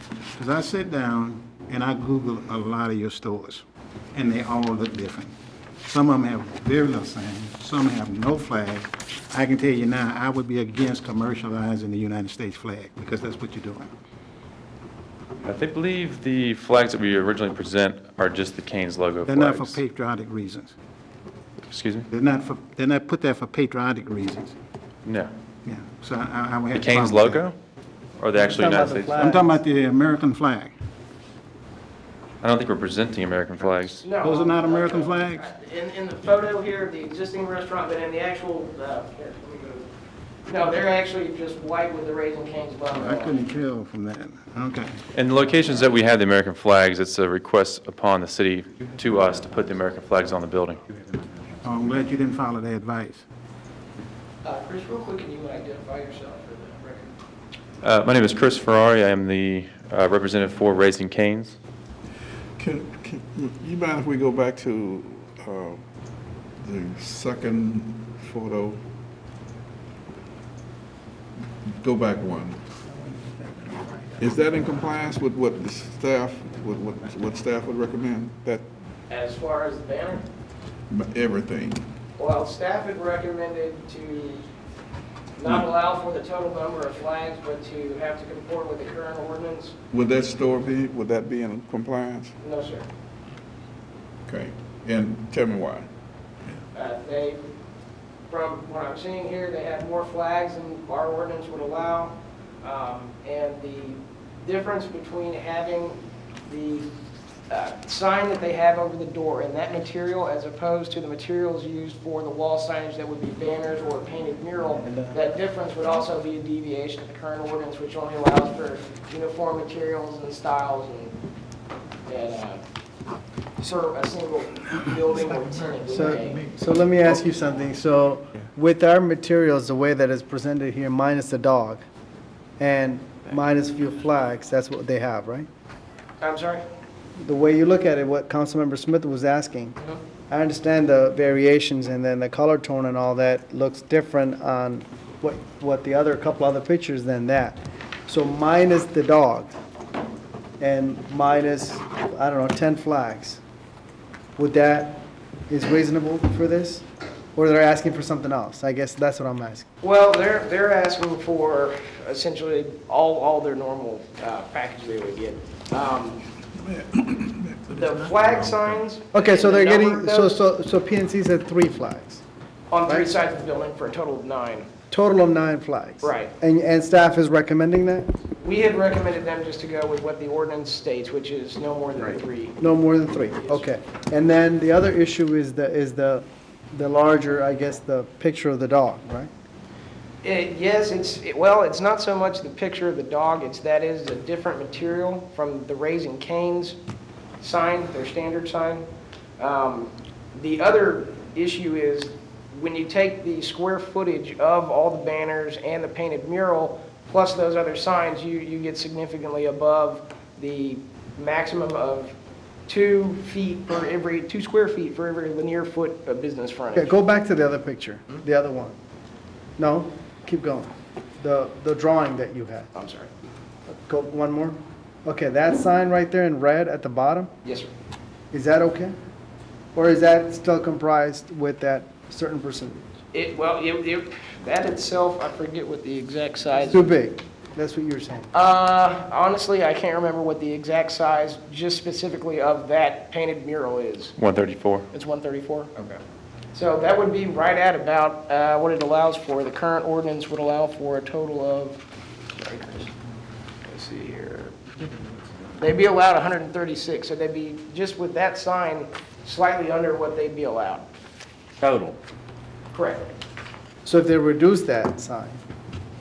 Because I sit down and I Google a lot of your stores, and they all look different. Some of them have very little sign, some have no flag. I can tell you now, I would be against commercializing the United States flag, because that's what you're doing. I think- believe the flags that we originally present are just the Canes logo They're flags. not for patriotic reasons. Excuse me? They're not for, they're not put there for patriotic reasons. No. Yeah, so I, I would have. The a problem with Canes that. logo? Or the actual talking about United the States? flag. I'm talking about the American flag. I don't think we're presenting American flags. No. Those are not um, American flags? In, in the photo here of the existing restaurant, but in the actual, uh, here, let me go. No, they're actually just white with the Raising Cane's logo. I on. couldn't tell from that. Okay. In the locations that we have the American flags, it's a request upon the city to us to put the American flags on the building. Oh, I'm glad you didn't follow their advice. Uh, Chris, real quick, can you identify yourself for the record? Uh, My name is Chris Ferrari. I am the uh, representative for Raising Canes. Can, can, you mind if we go back to, uh, the second photo? Go back one. Is that in compliance with what the staff, what, what, what staff would recommend? That, As far as the banner? everything? Well, staff had recommended to Hmm. not allow for the total number of flags, but to have to conform with the current ordinance. Would that store be, would that be in compliance? No, sir. Okay, and tell me why. Uh, They, from what I'm seeing here, they have more flags than our ordinance would allow. Um, And the difference between having the uh, sign that they have over the door and that material as opposed to the materials used for the wall signage that would be banners or a painted mural, that difference would also be a deviation of the current ordinance, which only allows for uniform materials and styles and, and uh, serve a single building or tenant. So, so let me ask you something. So with our materials, the way that is presented here, minus the dog and minus few flags, that's what they have, right? I'm sorry? The way you look at it, what Councilmember Smith was asking, I understand the variations and then the color tone and all that looks different on what, what the other, couple other pictures than that. So minus the dog and minus, I don't know, 10 flags. Would that, is reasonable for this? Or they're asking for something else? I guess that's what I'm asking. Well, they're, they're asking for essentially all, all their normal uh, package they would get. Um, The flag signs. Okay, so and the they're number getting, of so, those so, so PNC said three flags, On three sides of the building for a total of nine. total of nine flags. Right. And, and staff is recommending that? We had recommended them just to go with what the ordinance states, which is no more than three. No more than three, okay. And then the other issue is the, is the, the larger, I guess, the picture of the dog, right? Eh, Yes, it's, it- well, it's not so much the picture of the dog, it's that is a different material from the Raising Cane's sign, their standard sign. Um, The other issue is when you take the square footage of all the banners and the painted mural, plus those other signs, you, you get significantly above the maximum of two feet per every, two square feet for every linear foot of business Okay, frontage. go back to the other picture, the other one. No, keep going. The, the drawing that you had. I'm sorry. Go, one more? Okay, that sign right there in red at the bottom, Yes, sir. is that okay? Or is that still comprised with that certain percentage? It, well, it, it, that itself, I forget what the exact It's size. too big, that's what you're saying. Uh, honestly, I can't remember what the exact size, just specifically of that painted mural is. 134. It's one thirty-four? Okay. So that would be right at about, uh, what it allows for. The current ordinance would allow for a total of, sorry, Chris. let's see here. They'd be allowed hundred and thirty-six, so they'd be, just with that sign, slightly under what they'd be allowed. Total. Correct. So if they reduce that sign,